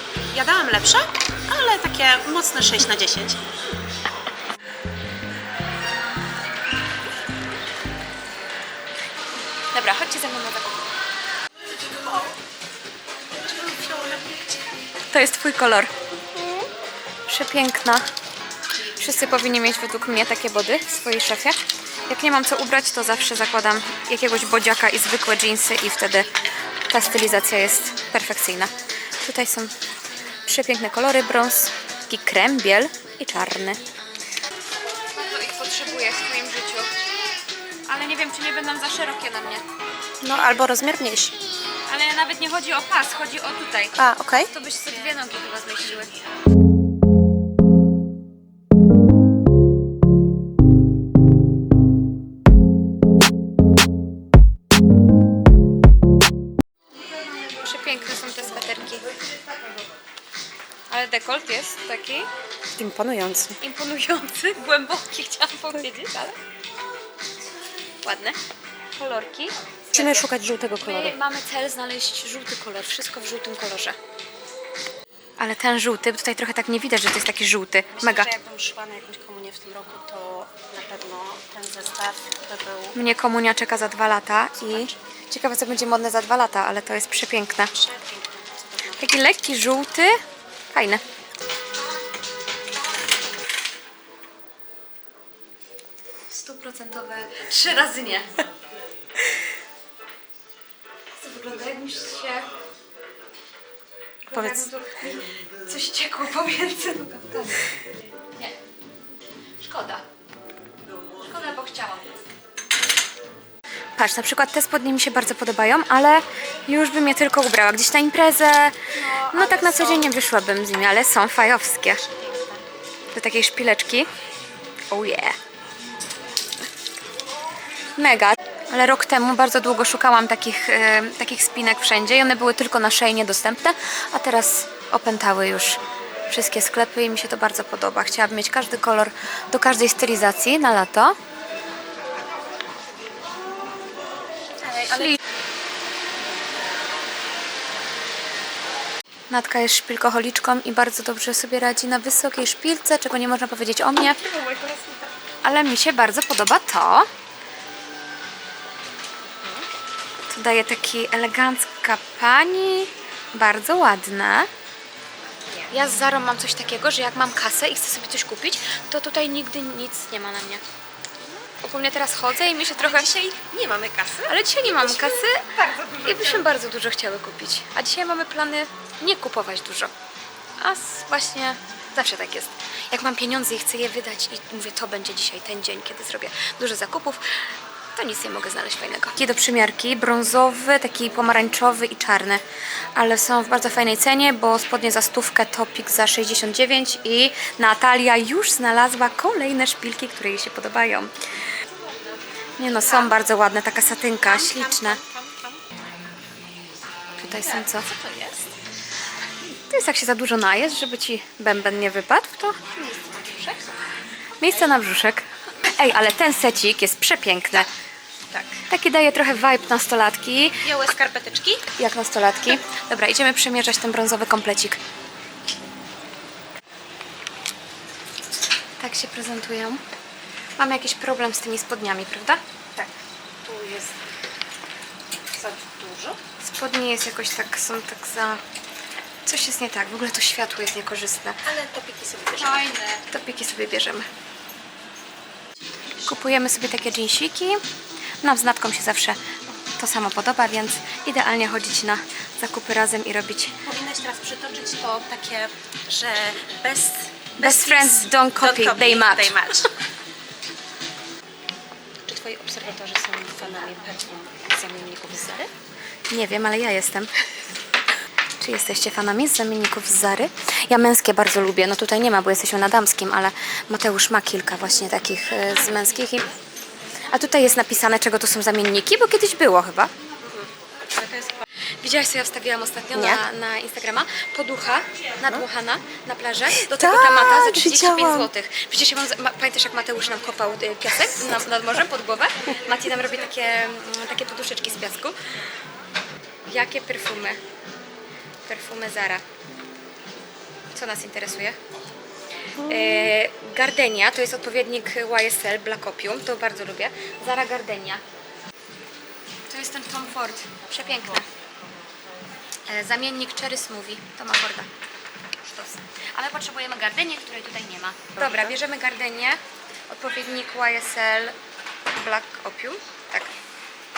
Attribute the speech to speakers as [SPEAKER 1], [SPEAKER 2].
[SPEAKER 1] Ja dałam lepsze, ale takie mocne 6 na 10.
[SPEAKER 2] Dobra, chodźcie ze mną na zakupy. To jest twój kolor. Przepiękna. Wszyscy powinni mieć według mnie takie body w swojej szafie. Jak nie mam co ubrać, to zawsze zakładam jakiegoś bodziaka i zwykłe jeansy i wtedy ta stylizacja jest perfekcyjna. Tutaj są przepiękne kolory, brąz, taki krem, biel i czarny. Bardzo ich potrzebuję w swoim życiu. Ale nie wiem, czy nie będą za szerokie na mnie.
[SPEAKER 1] No albo rozmiar mniejszy.
[SPEAKER 2] Ale nawet nie chodzi o pas, chodzi o tutaj.
[SPEAKER 1] A, okej.
[SPEAKER 2] To byś sobie dwie nogi chyba zmieściły. Przepiękne są te sweterki. Ale dekolt jest taki
[SPEAKER 1] Imponujący.
[SPEAKER 2] imponujący, głęboki chciałam powiedzieć, ale ładne. Kolorki.
[SPEAKER 1] Musimy szukać żółtego koloru.
[SPEAKER 2] My mamy cel znaleźć żółty kolor, wszystko w żółtym kolorze. Ale ten żółty, tutaj trochę tak nie widać, że to jest taki żółty. Mega.
[SPEAKER 1] że jakbym szła na jakąś komunię w tym roku, to na pewno ten zestaw by był
[SPEAKER 2] Mnie komunia czeka za dwa lata i ciekawe co będzie modne za dwa lata, ale to jest przepiękne.
[SPEAKER 1] przepiękny.
[SPEAKER 2] Taki lekki żółty, fajny. Stuprocentowe, trzy razy nie. Jakbyś się...
[SPEAKER 1] Powiedz.
[SPEAKER 2] Coś ciekło pomiędzy nogawkami. Nie. Szkoda. Szkoda, bo chciałam. Patrz, na przykład te spodnie mi się bardzo podobają, ale już bym je tylko ubrała gdzieś na imprezę. No, tak na co dzień nie wyszłabym z nimi, ale są fajowskie. Do takiej szpileczki. Oh yeah. Mega. Ale rok temu bardzo długo szukałam takich, e, takich spinek wszędzie i one były tylko na szyi niedostępne, a teraz opętały już wszystkie sklepy i mi się to bardzo podoba. Chciałabym mieć każdy kolor do każdej stylizacji na lato. Natka jest szpilkoholiczką i bardzo dobrze sobie radzi na wysokiej szpilce, czego nie można powiedzieć o mnie. Ale mi się bardzo podoba to. To daje taki elegancka pani. Bardzo ładna. Ja z Zarą mam coś takiego, że jak mam kasę i chcę sobie coś kupić, to tutaj nigdy nic nie ma na mnie. ogólnie teraz chodzę i mi się trochę...
[SPEAKER 1] Dzisiaj nie mamy kasy.
[SPEAKER 2] Ale dzisiaj nie mamy kasy
[SPEAKER 1] Bardzo dużo.
[SPEAKER 2] i byśmy bardzo dużo chciały kupić. A dzisiaj mamy plany nie kupować dużo. A s- właśnie zawsze tak jest. Jak mam pieniądze i chcę je wydać i mówię, to będzie dzisiaj ten dzień, kiedy zrobię dużo zakupów, to nic nie mogę znaleźć fajnego. Takie do przymiarki, brązowy, taki pomarańczowy i czarny. Ale są w bardzo fajnej cenie, bo spodnie za stówkę, topik za 69 i Natalia już znalazła kolejne szpilki, które jej się podobają. Nie no, są bardzo ładne, taka satynka, śliczne. Tutaj są co?
[SPEAKER 1] Co to jest?
[SPEAKER 2] To jest jak się za dużo najesz, żeby ci bęben nie wypadł, to
[SPEAKER 1] Miejsce na brzuszek?
[SPEAKER 2] miejsce na brzuszek. Ej, ale ten secik jest przepiękny.
[SPEAKER 1] Tak.
[SPEAKER 2] Taki daje trochę vibe nastolatki.
[SPEAKER 1] Białe skarpeteczki.
[SPEAKER 2] Jak nastolatki. Dobra, idziemy przymierzać ten brązowy komplecik. Tak się prezentują. Mamy jakiś problem z tymi spodniami, prawda?
[SPEAKER 1] Tak. Tu jest za dużo.
[SPEAKER 2] Spodnie jest jakoś tak, są tak za... Coś jest nie tak, w ogóle to światło jest niekorzystne.
[SPEAKER 1] Ale topiki sobie bierzemy.
[SPEAKER 2] Fajne. Topiki sobie bierzemy. Kupujemy sobie takie jeansiki. Nam z Natką się zawsze to samo podoba, więc idealnie chodzić na zakupy razem i robić
[SPEAKER 1] Powinnaś teraz przytoczyć to takie, że best...
[SPEAKER 2] Best friends don't copy, they match.
[SPEAKER 1] They match. Czy twoi obserwatorzy są fanami perfum zamienników z Zary?
[SPEAKER 2] Nie wiem, ale ja jestem. Czy jesteście fanami z zamienników z Zary? Ja męskie bardzo lubię. No tutaj nie ma, bo jesteśmy na damskim, ale Mateusz ma kilka właśnie takich e, z męskich. I... A tutaj jest napisane, czego to są zamienniki, bo kiedyś było chyba. Widziałaś, co ja wstawiłam ostatnio
[SPEAKER 1] Nie.
[SPEAKER 2] na, na Instagrama? Poducha nadmuchana na plażę, do
[SPEAKER 1] Tak,
[SPEAKER 2] tego tamata za 35
[SPEAKER 1] widziałam.
[SPEAKER 2] zł. Przecież ja mam, za- ma, pamiętasz jak Mateusz nam kopał y, piasek nad, nad morzem pod głowę? Mati nam robi takie, mm, takie poduszeczki z piasku. Jakie perfumy? Perfumy Zara. Co nas interesuje? E, Gardenia to jest odpowiednik YSL Black Opium, to bardzo lubię. Zara Gardenia. To jest ten Tom Ford. Przepiękny. E, Zamiennik Cherry Smoothie. To ma Forda. Sztos. Ale potrzebujemy gardenię, której tutaj nie ma. Dobra, bierzemy gardenię. Odpowiednik YSL Black Opium. Tak.